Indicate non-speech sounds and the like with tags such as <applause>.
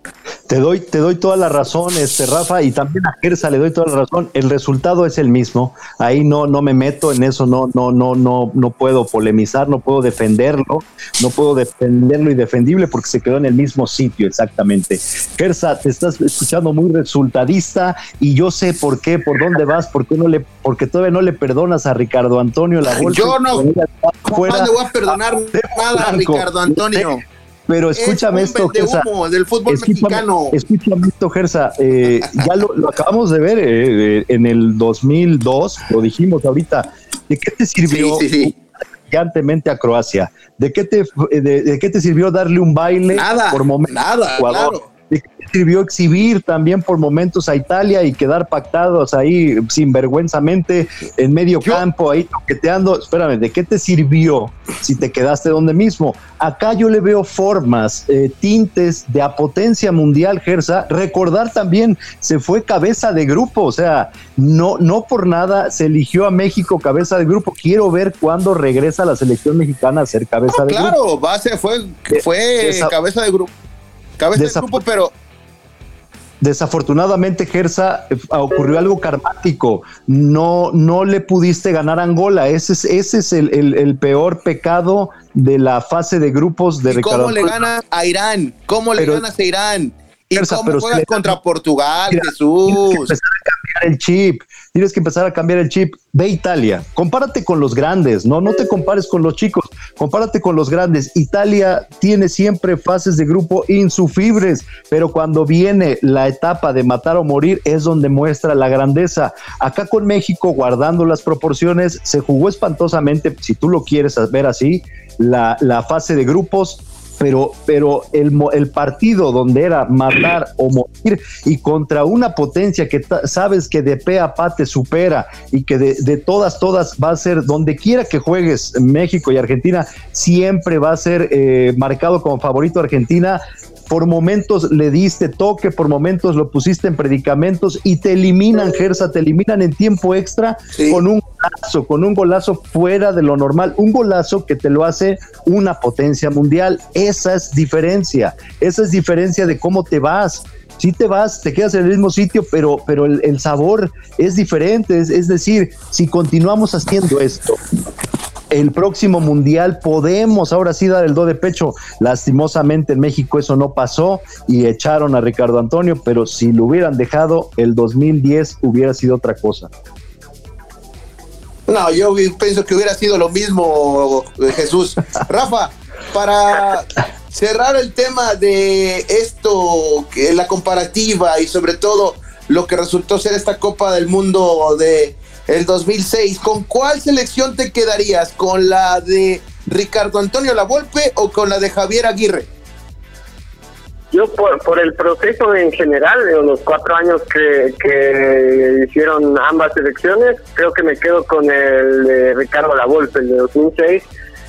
Te doy, te doy toda la razón, este Rafa, y también a Gersa le doy toda la razón. El resultado es el mismo. Ahí no, no me meto en eso, no, no, no, no, no puedo polemizar, no puedo defenderlo, no puedo defenderlo y defendible porque se quedó en el mismo sitio exactamente. Gersa, te estás escuchando muy resultadista y yo sé por qué, por dónde vas, por qué no le, porque todavía no le perdonas a Ricardo Antonio la Yo no, no le voy a perdonar nada a Ricardo Antonio. Pero escúchame esto, Gersa. del fútbol escúchame, mexicano. Escúchame esto, Gersa. Eh, ya lo, lo, acabamos de ver eh, en el 2002, lo dijimos ahorita. ¿De qué te sirvió sí, sí, sí. gigantemente a Croacia? ¿De qué, te, de, de, qué te sirvió darle un baile nada, por momento? Nada, claro. ¿De qué te sirvió exhibir también por momentos a Italia y quedar pactados ahí sinvergüenzamente en medio campo, ahí toqueteando. Espérame, ¿de qué te sirvió si te quedaste donde mismo? Acá yo le veo formas, eh, tintes de apotencia mundial, Gersa. Recordar también, se fue cabeza de grupo, o sea, no, no por nada se eligió a México cabeza de grupo. Quiero ver cuándo regresa la selección mexicana a ser cabeza de grupo. Claro, base fue, fue cabeza de grupo. Cabeza de grupo, pero Desafortunadamente, Gersa, eh, ocurrió algo karmático. No, no le pudiste ganar a Angola. Ese es, ese es el, peor pecado de la fase de grupos de ¿Y ¿Cómo le gana a Irán? ¿Cómo le ganas a Irán? ¿Y cómo juegas contra Portugal, Jesús? El chip, tienes que empezar a cambiar el chip. Ve Italia, compárate con los grandes, no, no te compares con los chicos, compárate con los grandes. Italia tiene siempre fases de grupo insufribles, pero cuando viene la etapa de matar o morir es donde muestra la grandeza. Acá con México, guardando las proporciones, se jugó espantosamente, si tú lo quieres ver así, la, la fase de grupos pero, pero el, el partido donde era matar o morir y contra una potencia que sabes que de pe a pa te supera y que de, todas, todas va a ser, donde quiera que juegues México y Argentina, siempre va a ser eh, marcado como favorito Argentina, por momentos le diste toque, por momentos lo pusiste en predicamentos y te eliminan, Gersa, te eliminan en tiempo extra con un golazo, con un golazo fuera de lo normal, un golazo que te lo hace una potencia mundial. Esa es diferencia, esa es diferencia de cómo te vas. Si te vas, te quedas en el mismo sitio, pero, pero el, sabor es diferente. es decir, si continuamos haciendo esto, el próximo mundial podemos ahora sí dar el do de pecho. Lastimosamente en México eso no pasó y echaron a Ricardo Antonio, pero si lo hubieran dejado, el 2010 hubiera sido otra cosa. No, yo pienso que hubiera sido lo mismo, Jesús. <laughs> Rafa, para cerrar el tema de esto, la comparativa y sobre todo lo que resultó ser esta Copa del Mundo de el 2006. ¿Con cuál selección te quedarías? ¿Con la de Ricardo Antonio Lavolpe o con la de Javier Aguirre? Yo por, el proceso en general, de los cuatro años que, que hicieron ambas selecciones, creo que me quedo con el de Ricardo Lavolpe, el de 2006